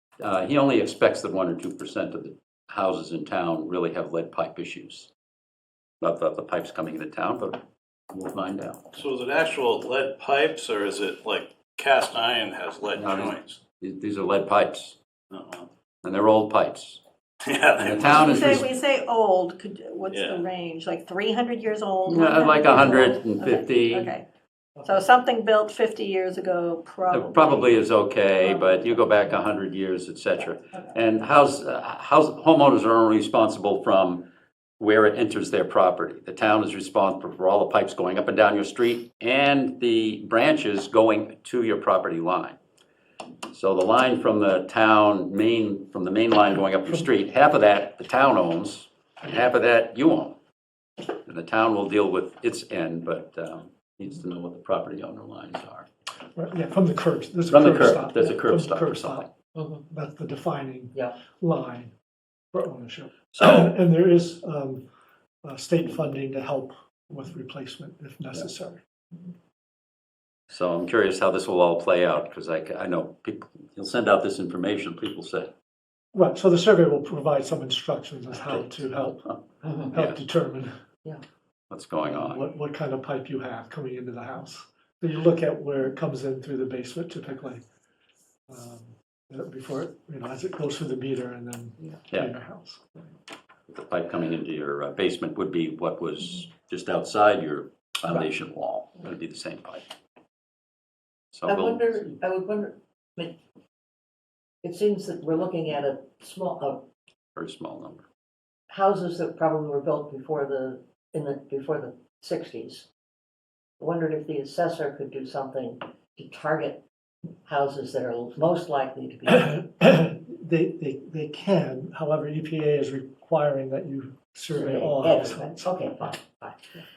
Uh, He only expects that one or two percent of the houses in town really have lead pipe issues. Not that the pipe's coming into town, but we'll find out. So is it actual lead pipes or is it like cast iron has lead No, no. joints? These these are lead pipes, Uh-uh. and they're old pipes. Yeah, And they the town We is, say, res- we say old, could, what's the Yeah. range, like three hundred years old? uh, 100 like years old? hundred and Okay, fifty, Okay, so something built fifty years ago, probably. probably is okay, but you go back hundred years, et cetera. Okay. And house, uh, house, homeowners are only responsible from where it enters their property. The town is responsible for all the pipes going up and down your street and the branches going to your property line. So the line from the town main, from the main line going up your street, half of that the town owns, and half of that you own. And the town will deal with its end, but um, needs to know what the property owner lines are. Right, Yeah, from the curb, there's a From the curb curb, stop. there's a yeah, curb from the stop or something. stop. Mhm. That's the defining Yeah. line for ownership. So And there is um, uh, state funding to help with replacement if necessary. So I'm curious how this will all play out, because I, ca- I know people, he'll send out this information, people say, Right, so the survey will provide some instructions as how to help, Mhm. Yeah. help determine what's going on? what, what kind of pipe you have coming into the house. So you look at where it comes in through the basement typically, um, before, it you know, as it goes through the meter and then Yeah. in your house. The pipe coming into your uh, basement would be what was just outside your foundation wall, it would be the same pipe. So I we'll- wonder, I would wonder, I mean, it seems that we're looking at a small, uh, Very small number. houses that probably were built before the, in the, before the sixties. Wondered if the assessor could do something to target houses that are most likely to be, They, they, they can, however, EPA is requiring that you survey all Yeah, households. Okay, fine, fine.